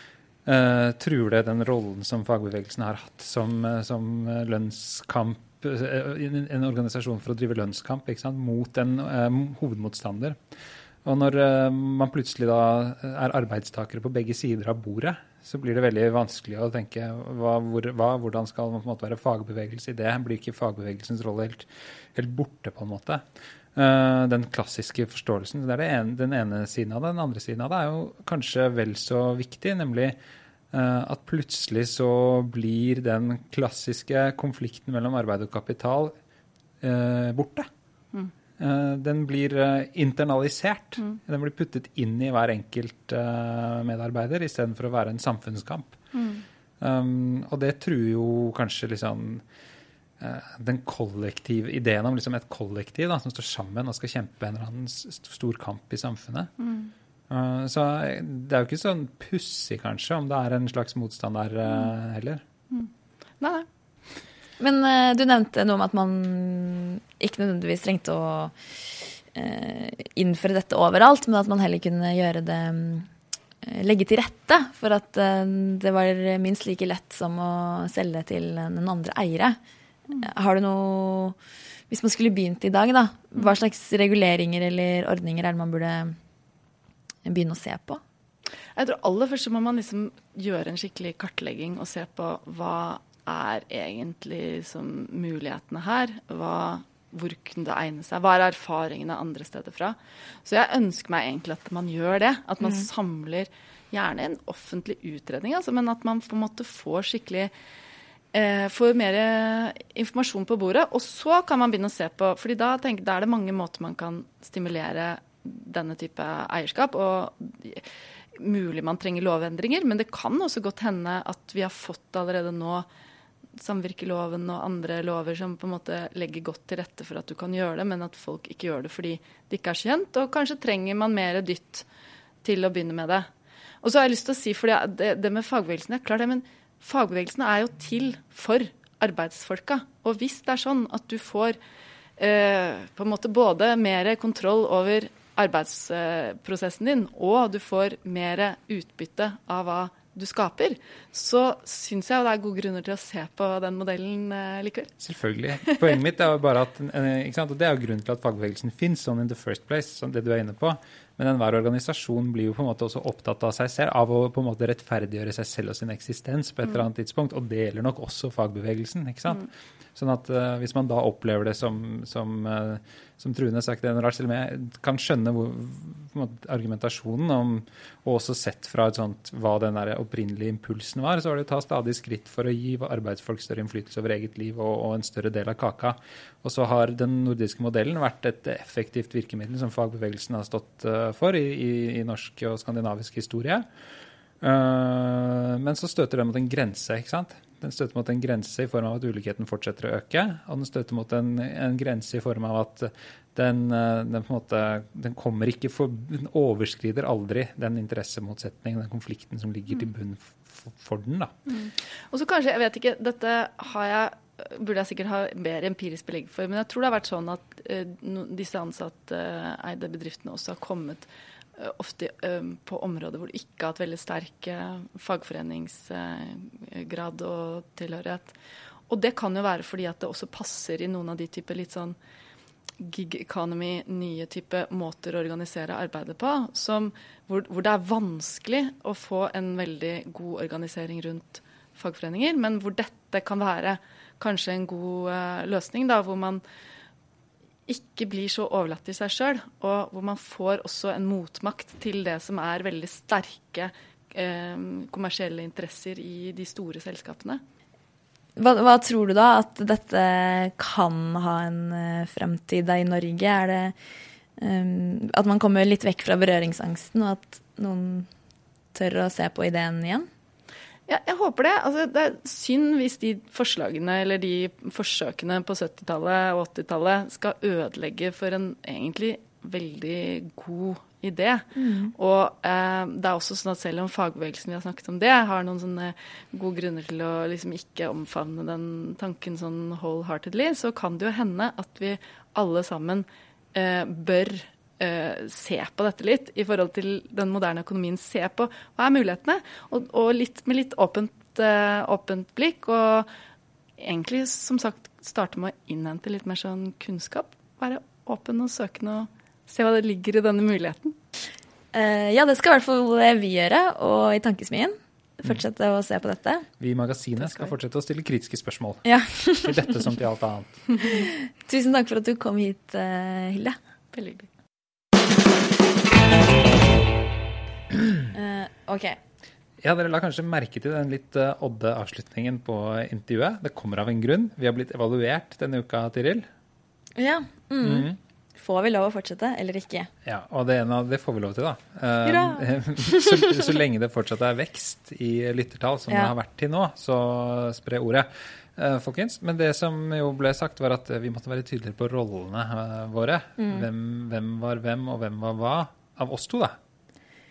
uh, truer det den rollen som fagbevegelsen har hatt som, uh, som lønnskamp en organisasjon for å drive lønnskamp mot en uh, hovedmotstander. Og når uh, man plutselig da er arbeidstakere på begge sider av bordet, så blir det veldig vanskelig å tenke hva, hvor, hva, hvordan skal man på en måte være fagbevegelse i det? Blir ikke fagbevegelsens rolle helt, helt borte, på en måte? Den klassiske forståelsen. Det er det ene, den ene siden av det. Den andre siden av det er jo kanskje vel så viktig, nemlig Eh, at plutselig så blir den klassiske konflikten mellom arbeid og kapital eh, borte. Mm. Eh, den blir internalisert. Mm. Den blir puttet inn i hver enkelt medarbeider istedenfor å være en samfunnskamp. Mm. Um, og det truer jo kanskje liksom den kollektive ideen om liksom et kollektiv da, som står sammen og skal kjempe en eller annen stor kamp i samfunnet. Mm. Eh, så det er jo ikke sånn pussig, kanskje, om det er en slags motstand der uh, heller. Mm. Nei, nei. Men uh, du nevnte noe om at man ikke nødvendigvis trengte å innføre dette overalt, men at man heller kunne gjøre det Legge til rette for at det var minst like lett som å selge til den andre eiere. Mm. Har du noe Hvis man skulle begynt i dag, da, hva slags reguleringer eller ordninger er det man burde begynne å se på? Jeg tror aller først så må man liksom gjøre en skikkelig kartlegging og se på hva er egentlig som mulighetene her. Hva, hvor kunne det egne seg? Hva er erfaringene andre steder fra? Så jeg ønsker meg egentlig at man gjør det. At man mm. samler gjerne en offentlig utredning, altså, men at man på en måte får skikkelig eh, får mer informasjon på bordet. Og så kan man begynne å se på fordi da, tenker, da er det mange måter man kan stimulere denne type eierskap. og Mulig man trenger lovendringer, men det kan også godt hende at vi har fått allerede nå samvirkeloven og andre lover som på en måte legger godt til rette for at du kan gjøre det, men at folk ikke gjør det fordi det ikke er så kjent. Og kanskje trenger man mer dytt til å begynne med det. Og så har jeg lyst til å si, for det, det med fagbevegelsen er klart det, men fagbevegelsen er jo til for arbeidsfolka. Og hvis det er sånn at du får eh, på en måte både mer kontroll over arbeidsprosessen din, og du får mer utbytte av hva du skaper, så syns jeg det er gode grunner til å se på den modellen eh, likevel. Selvfølgelig. Poenget mitt er jo bare at eh, og det er jo grunnen til at fagbevegelsen fins, sånn in the first place, som det du er inne på. Men enhver organisasjon blir jo på en måte også opptatt av seg selv, av å på en måte rettferdiggjøre seg selv og sin eksistens på et eller annet tidspunkt. Og det gjelder nok også fagbevegelsen. ikke sant? Mm. Sånn at uh, hvis man da opplever det som, som, uh, som rart, selv om jeg kan skjønne hvor, måte, argumentasjonen om, og også sett fra et sånt, hva den opprinnelige impulsen var, så var det å ta stadig skritt for å gi arbeidsfolk større innflytelse over eget liv og, og en større del av kaka. Og så har den nordiske modellen vært et effektivt virkemiddel som fagbevegelsen har stått uh, for i, i, i, norsk og skandinavisk historie. Men så støter det mot en grense. ikke sant? Den støter mot en grense i form av at ulikheten fortsetter å øke. Og den støter mot en, en grense i form av at den, eh, den, måte, den kommer ikke for, den overskrider aldri den interessemotsetningen, den konflikten som ligger til bunn for, for den. Mm. Og så kanskje, jeg vet ikke, dette har jeg burde jeg sikkert ha mer empirisk belegg for. Men jeg tror det har vært sånn at uh, disse ansatteide uh, bedriftene også har kommet ofte på områder hvor du ikke har hatt veldig sterk fagforeningsgrad og tilhørighet. Og det kan jo være fordi at det også passer i noen av de typer litt sånn gig economy, nye type måter å organisere arbeidet på, som, hvor, hvor, det er vanskelig å få en veldig god organisering rundt fagforeninger, men hvor dette kan være kanskje en god uh, løsning, da, hvor man ikke blir så overlatt til seg sjøl, og hvor man får også en motmakt til det som er veldig sterke eh, kommersielle interesser i de store selskapene. Hva, hva, tror du da at dette kan ha en uh, fremtid i Norge? Er det um, at man kommer litt vekk fra berøringsangsten, og at noen tør å se på ideen igjen? Ja, jeg håper det. Altså, det er synd hvis de forslagene eller de forsøkene på 70-tallet og 80-tallet skal ødelegge for en egentlig veldig god idé. Mm. Og eh, det er også sånn at selv om fagbevegelsen vi har snakket om det, har noen sånne gode grunner til å liksom ikke omfavne den tanken sånn wholeheartedly, så kan det jo hende at vi alle sammen eh, bør uh, se på dette litt i forhold til den moderne økonomien. Se på hva er mulighetene, og, og litt, med litt åpent, uh, åpent, blikk. Og egentlig, som sagt, starte med å innhente litt mer sånn kunnskap. Være åpen og søkende og se hva det ligger i denne muligheten. Uh, ja, det skal i hvert fall vi gjøre, og i Tankesmien. Fortsette å se på dette. Vi i Magasinet skal fortsette å stille kritiske spørsmål. Ja. til dette som til alt annet. Tusen takk for at du kom hit, Hilde. Veldig hyggelig. Uh, OK. Ja, Dere la kanskje merke til den litt uh, odde avslutningen på intervjuet. Det kommer av en grunn. Vi har blitt evaluert denne uka, Tiril. Ja. Mm. Mm. Får vi lov å fortsette, eller ikke? Ja, og det, ene, det får vi lov til, da. Uh, så, så, lenge det fortsatt er vekst i lyttertall, som ja. det har vært til nå, så spre ordet. Folkens. Men det som jo ble sagt, var at vi måtte være tydeligere på rollene våre. Mm. Hvem, hvem, var hvem, og hvem var hva av oss to, da.